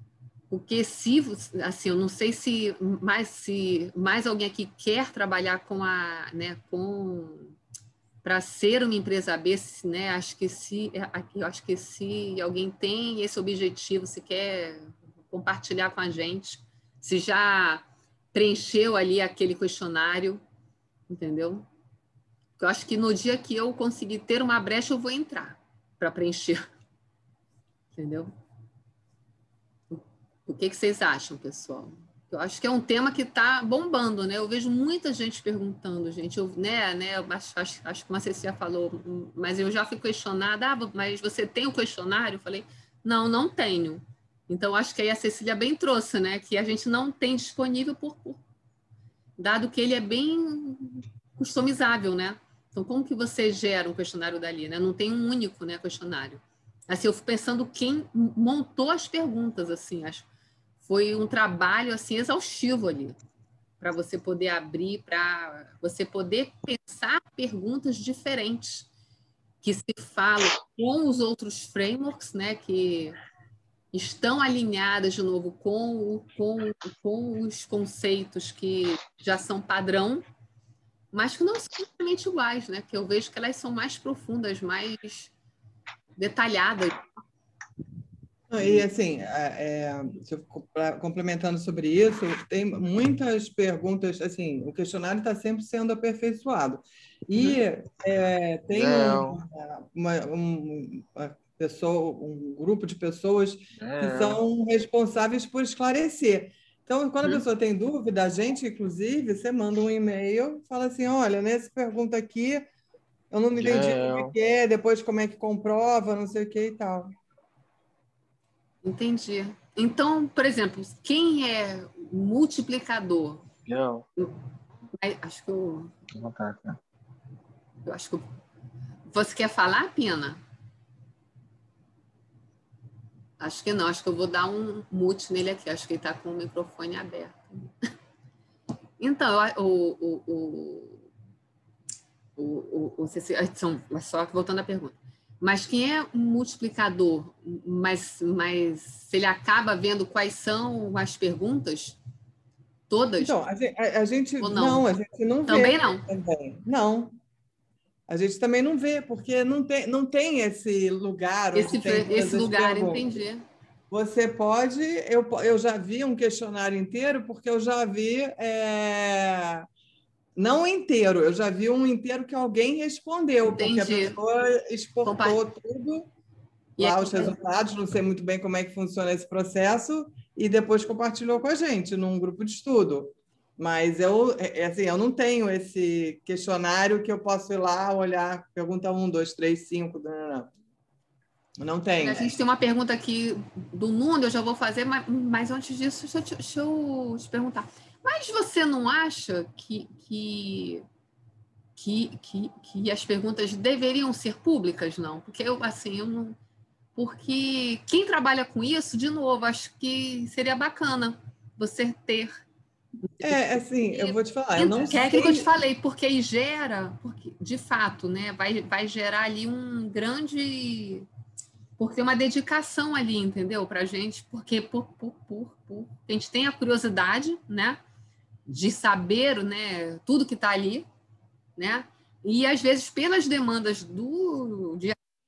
porque se, assim, eu não sei se mais, se mais alguém aqui quer trabalhar com a, né, com para ser uma empresa B, né? Acho que se, eu acho que se alguém tem esse objetivo, se quer compartilhar com a gente. Se já preencheu ali aquele questionário, entendeu? Eu acho que no dia que eu conseguir ter uma brecha, eu vou entrar para preencher. Entendeu? O que, que vocês acham, pessoal? Eu acho que é um tema que está bombando, né? Eu vejo muita gente perguntando, gente, eu, né, né, acho, acho, acho que uma Cecília falou, mas eu já fui questionada, ah, mas você tem o questionário? Eu falei, não, não tenho. Então, acho que aí a Cecília bem trouxe, né? Que a gente não tem disponível por, por dado que ele é bem customizável, né? Então, como que você gera um questionário dali, né? Não tem um único, né, questionário. Assim, eu fui pensando quem montou as perguntas, assim, acho foi um trabalho assim exaustivo ali para você poder abrir, para você poder pensar perguntas diferentes que se falam com os outros frameworks, né? Que estão alinhadas de novo com, com, com os conceitos que já são padrão, mas que não são exatamente iguais, né? Que eu vejo que elas são mais profundas, mais detalhadas. E assim, é, é complementando sobre isso, tem muitas perguntas, assim, o questionário está sempre sendo aperfeiçoado. E uhum. é, tem uma, uma, pessoa, um grupo de pessoas é. que são responsáveis por esclarecer. Então, quando a pessoa tem dúvida, a gente, inclusive, você manda um e-mail, fala assim, olha, nessa pergunta aqui, eu não entendi é. o que é, depois como é que comprova, não sei o que e tal. Entendi. Então, por exemplo, quem é multiplicador? Eu. Acho que eu... Eu acho que... Você quer falar, Pina? Acho que não, acho que eu vou dar um mute nele aqui, acho que ele está com o microfone aberto. Então, o, o, o, o, o, o são, só voltando à pergunta. Mas quem é um multiplicador, mas, mas se ele acaba vendo quais são as perguntas, Todas? Então, a gente, a, a gente não? não? a gente não também vê. Não. Também não. A gente também não vê, porque não tem, não tem esse lugar. Esse, esse lugar, perguntas. entendi. Você pode. Eu, eu já vi um questionário inteiro, porque eu já vi. É, não inteiro, eu já vi um inteiro que alguém respondeu, Entendi. porque a pessoa exportou Compa... tudo lá, os resultados, não sei muito bem como é que funciona esse processo, e depois compartilhou com a gente num grupo de estudo. Mas eu, é, é assim, eu não tenho esse questionário que eu posso ir lá olhar, pergunta um, dois, três, cinco. Não, não, não. Tem. A gente tem uma pergunta aqui do Nuno, eu já vou fazer, mas, mas antes disso, deixa eu, te, deixa eu te perguntar. Mas você não acha que, que, que, que, que as perguntas deveriam ser públicas, não? Porque eu, assim, eu não. Porque quem trabalha com isso, de novo, acho que seria bacana você ter. É, assim, eu vou te falar. Eu não que é aquilo que eu te falei, porque aí gera, porque, de fato, né, vai, vai gerar ali um grande por ter uma dedicação ali, entendeu? Para a gente, porque por, por, por, por, a gente tem a curiosidade, né, de saber, né, tudo que está ali, né, e às vezes pelas demandas do dia